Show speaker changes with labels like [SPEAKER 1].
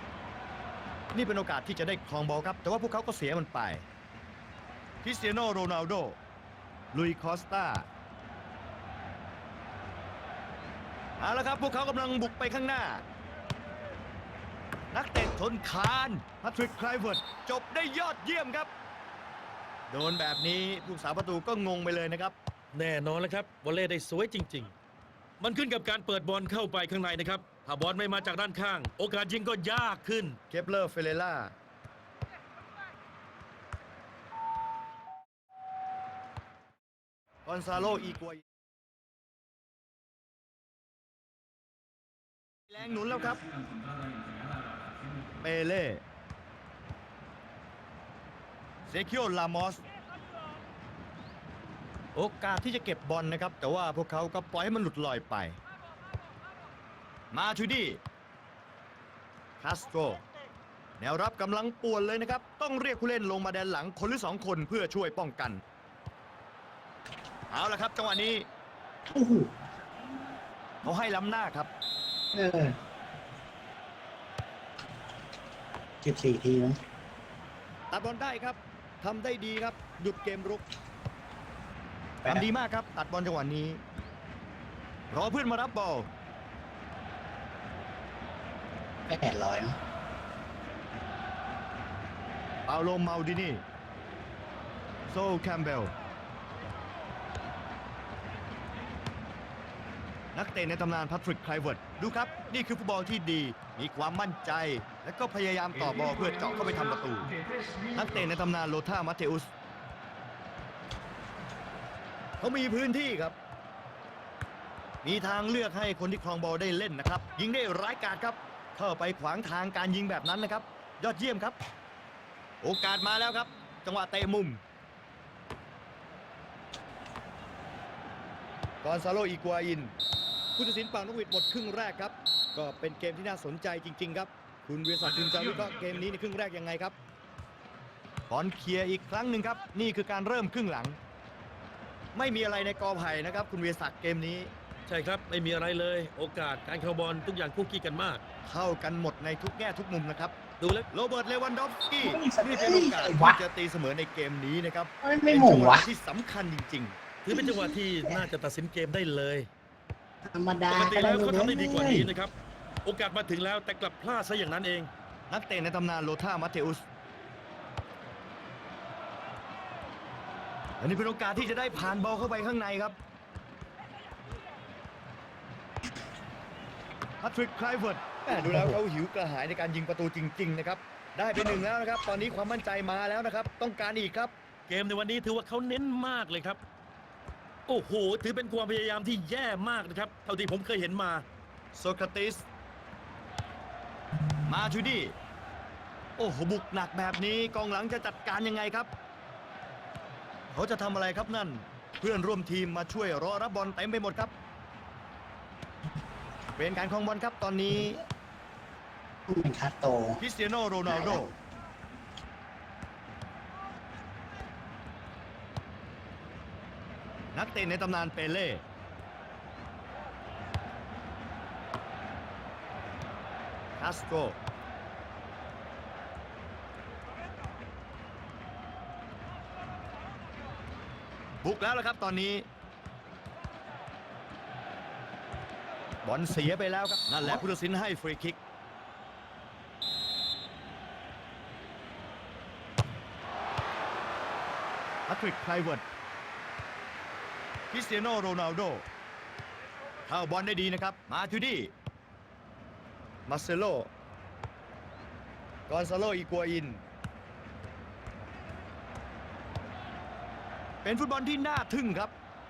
[SPEAKER 1] นี่เป็นโอกาสที่จะได้ครองบอลครับ แต่ว่าพวกเขาก็เสียมันไปคริสเตียโนโรนัลโดลุยคอสตาเอาละครับพวกเขากำลังบุกไปข้างหน้า นักเตะทนคานพาทริกไคลเวิร์ดจบได้ยอดเยี่ยมครับ โดนแบบนี้ผู้สาประตูก็งงไปเลยนะครับ
[SPEAKER 2] แน่นอนแล้วครับวอลเล่ได้สวยจริง ๆ มันขึ้นกับการเปิดบอลเข้าไปข้างในนะครับ ถ้าบอลไม่มาจากด้านข้าง โอกาสยิงก็ยากขึ้น
[SPEAKER 1] เคปเลอร์เฟเรล่า กอนซาโล อีกัวแรงหนุนแล้วครับ เปเล่เซคิโอลามอส โอกาสที่จะเก็บบอลนะครับ แต่ว่าพวกเขาก็ปล่อยให้มันหลุดลอยไป มาทูดี้คาสโตรแนวรับกำลังป่วนเลยนะครับ ต้องเรียกผู้เล่นลงมาแดนหลังคนหรือสองคนเพื่อช่วยป้องกัน เอาละครับจังหวะนี้
[SPEAKER 3] โอ้โห
[SPEAKER 1] เขาให้ล้ำหน้าครับ
[SPEAKER 3] เออสิบสี่ทีมั้ง
[SPEAKER 1] ตัดบอลได้ครับทำได้ดีครับ หยุดเกมรุกทำดีมากครับ ตัดบอลจังหวะนี้ รอเพื่อนมารับบอล
[SPEAKER 3] แปดร้อยมั้ง
[SPEAKER 1] เปาโลมาดินีโซแคมเบล นักเตะในตำนานพัทริกไคลเวิร์ดดูครับ นี่คือฟุตบอลที่ดี มีความมั่นใจ และก็พยายามต่อบอลเพื่อเจาะเข้าไปทำประตู นักเตะในตำนานโลธามาเทอุสเขามีพื้นที่ครับ มีทางเลือกให้คนที่ครองบอลได้เล่นนะครับ ยิงได้ร้ายกาจครับ เข้าไปขวางทางการยิงแบบนั้นนะครับ ยอดเยี่ยมครับ โอกาสมาแล้วครับ จังหวะเตะมุมกอนซาโลอีกัวอินผู้ตัดสินเป่านกหวีดหมดครึ่งแรกครับ ก็เป็นเกมที่น่าสนใจจริง ๆ ครับ คุณเวียศักดิ์คุณจะวิเคราะห์เกมนี้ในครึ่งแรกยังไงครับบอลเคลียร์อีกครั้งหนึ่งครับ นี่คือการเริ่มครึ่งหลัง ไม่มีอะไรในกอไผ่นะครับ คุณเวียศักดิ์เกมนี้
[SPEAKER 2] ใช่ครับไม่มีอะไรเลย โอกาสการเข้าบอลทุกอย่างคุกกี้กันมาก
[SPEAKER 1] เท่ากันหมดในทุกแง่ทุกมุมนะครับ
[SPEAKER 2] ดูแล้ว
[SPEAKER 1] โรเบิร์ตเลวันดอฟสกี้
[SPEAKER 3] ไม่สัก
[SPEAKER 1] นี่เป็นโอกาส
[SPEAKER 3] ไอ้
[SPEAKER 1] ที่
[SPEAKER 3] วะ
[SPEAKER 1] จะตีเสมอในเกมนี้นะครับ
[SPEAKER 3] ไม่ไม่หม่งวะ
[SPEAKER 1] เป็นจัหที่สำคัญจริง
[SPEAKER 2] ถือเป็นจังหวะที่น่าจะตัดสินเกมได้เลย
[SPEAKER 3] ธรรมดา
[SPEAKER 2] ปกติ
[SPEAKER 3] ก็ได้
[SPEAKER 2] แล้วเขาทำได้ดีกว่านี้
[SPEAKER 3] เลย
[SPEAKER 2] นะครับ โอกาสมาถึงแล้วแต่กลับพลาดซะอย่างนั้นเอง
[SPEAKER 1] ๆนักเตะในตำนานโลธามาเทอุสอันนี้เป็นโอกาสที่จะได้ผ่านบอลเข้าไปข้างในครับ พัทริกไคลเวิร์ดแหม่ดูแล้วเขาหิวกระหายในการยิงประตูจริง ๆ นะครับ ได้ไปหนึ่งแล้วนะครับ ตอนนี้ความมั่นใจมาแล้วนะครับ ต้องการอีกครับ
[SPEAKER 2] เกมในวันนี้ถือว่าเขาเน้นมากเลยครับ โอ้โห ถือเป็นความพยายามที่แย่มากนะครับ เท่าที่ผมเคยเห็นมา
[SPEAKER 1] โซคราติส มาทูดี้ โอ้โห บุกหนักแบบนี้กองหลังจะจัดการยังไงครับ เขาจะทำอะไรครับนั่น เพื่อนร่วมทีมมาช่วยรอรับบอลเต็มไปหมดครับ เป็นการคลองบอลครับตอนนี้
[SPEAKER 3] เป็นคาโต
[SPEAKER 1] คริสเตียโนโรนัลโดนักเตะในตำนานเปเล่คาสโตรบุกแล้วละครับตอนนี้ บอลเสียไปแล้วครับ นั่นแหละผู้ตัดสินให้ฟรีคิกอัตทริกไพรเวิร์ดคริสเตียโนโรนัลโด เข้าบอลได้ดีนะครับ มาจูดี้มาเซโลกอนซาโลอีกัวอิน เป็นฟุตบอลที่น่าทึ่งครับ